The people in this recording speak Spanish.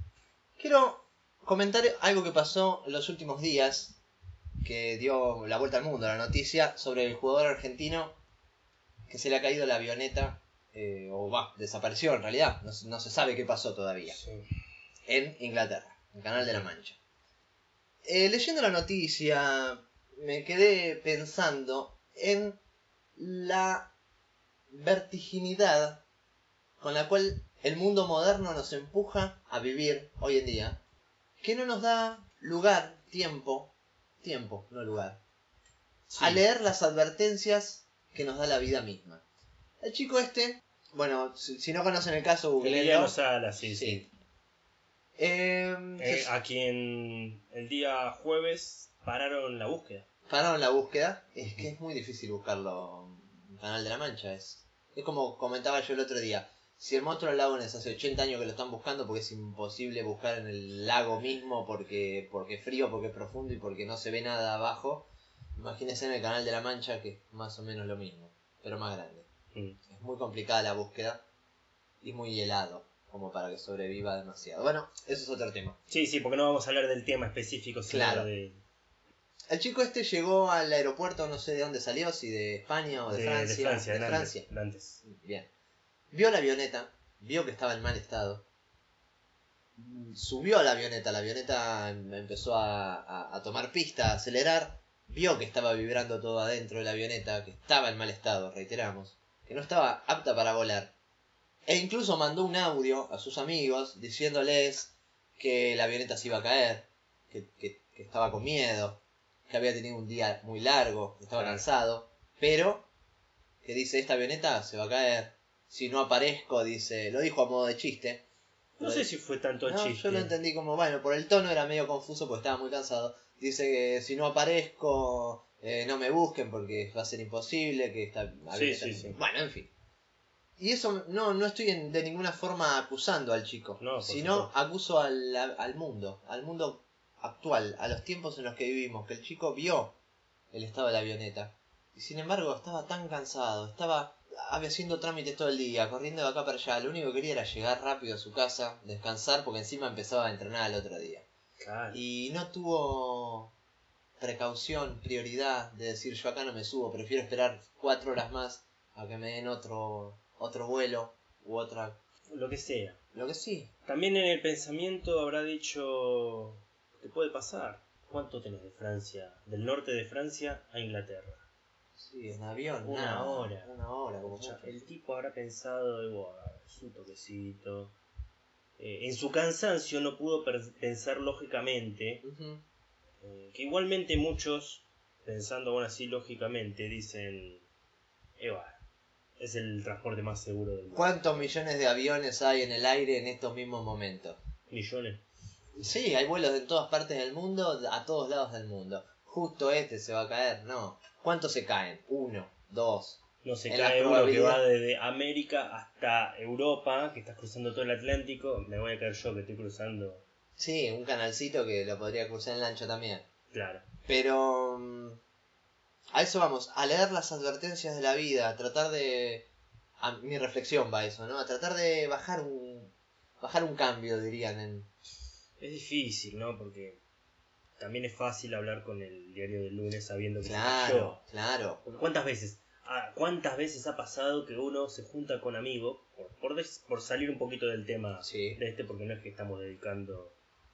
Quiero comentar algo que pasó en los últimos días, que dio la vuelta al mundo la noticia sobre el jugador argentino que se le ha caído la avioneta, eh, o va, desapareció en realidad, no, se- no se sabe qué pasó todavía, en Inglaterra, en Canal de la Mancha. Eh, leyendo la noticia, me quedé pensando en la vertiginidad con la cual el mundo moderno nos empuja a vivir hoy en día, que no nos da lugar, tiempo, tiempo, no lugar, a leer las advertencias que nos da la vida misma. El chico este, bueno, si, si no conocen el caso, googleenlo. Emiliano Sala, sí, sí. Sí. Em, Eh, se a quien el día jueves pararon la búsqueda. pararon la búsqueda. Es que es muy difícil buscarlo en Canal de la Mancha. Es, es como comentaba yo el otro día. Si el monstruo del lago Ness hace 80 años que lo están buscando porque es imposible buscar en el lago mismo porque, porque es frío, porque es profundo y porque no se ve nada abajo, imagínense en el Canal de la Mancha que es más o menos lo mismo, pero más grande. Mm. Es muy complicada la búsqueda y muy helado como para que sobreviva demasiado. Bueno, eso es otro tema. Sí, sí, porque no vamos a hablar del tema específico, sino Claro. de, El chico este llegó al aeropuerto, no sé de dónde salió, si de España o de, de- de Francia. Francia, de de Francia. Nantes, Nantes. Bien. Vio la avioneta, vio que estaba en mal estado. Subió a la avioneta, la avioneta em- empezó a, a- a tomar pista, a acelerar. Vio que estaba vibrando todo adentro de la avioneta, que estaba en mal estado, reiteramos. Que no estaba apta para volar. E incluso mandó un audio a sus amigos diciéndoles que la avioneta se iba a caer, que, que- que estaba con miedo, que había tenido un día muy largo, que estaba Claro. cansado, pero que dice esta avioneta se va a caer. Si no aparezco, dice, lo dijo a modo de chiste. No sé si fue tanto No, chiste. yo lo entendí como, bueno, por el tono era medio confuso porque estaba muy cansado. Dice que si no aparezco, eh, no me busquen porque va a ser imposible, que está... sí, sí. Bueno, en fin. Y eso no, no estoy en- de ninguna forma acusando al chico, No, por sino supuesto. acuso al, al mundo, al mundo actual, a los tiempos en los que vivimos, que el chico vio el estado de la avioneta. Y sin embargo estaba tan cansado, estaba había haciendo trámites todo el día, corriendo de acá para allá, lo único que quería era llegar rápido a su casa, descansar, porque encima empezaba a entrenar al otro día. Claro. Y no tuvo precaución, prioridad de decir yo acá no me subo, prefiero esperar cuatro horas más a que me den otro, otro vuelo u otra... Lo que sea. Lo que sí, También en el pensamiento habrá dicho, te puede pasar. ¿Cuánto tenés de Francia? Del norte de Francia a Inglaterra. sí, en avión, Una nada, hora. Una hora, como mucho. El tipo habrá pensado, de, "Buah, es un toquecito. Eh, en su cansancio no pudo per- pensar lógicamente, Ujú. eh, que igualmente muchos, pensando aún así lógicamente, dicen, Eva, es el transporte más seguro del mundo. ¿Cuántos millones de aviones hay en el aire en estos mismos momentos? Millones. Sí, hay vuelos de todas partes del mundo, a todos lados del mundo. Justo este se va a caer, no. ¿Cuántos se caen? Uno, dos. No se En la cae uno que probabilidad. va desde América hasta Europa, que estás cruzando todo el Atlántico. Me voy a caer yo que estoy cruzando. Sí, un canalcito que lo podría cruzar en lancha también. Claro. Pero... mm, A eso vamos, a leer las advertencias de la vida, a tratar de... A mi reflexión va eso, ¿no? A tratar de bajar un... Bajar un cambio, dirían en... Es difícil, ¿no? Porque también es fácil hablar con el diario del lunes sabiendo que se cayó. Claro, claro. Porque ¿Cuántas veces? ah, ¿Cuántas veces ha pasado que uno se junta con amigos? Por, por, des- por salir un poquito del tema Sí. de este, porque no es que estamos dedicando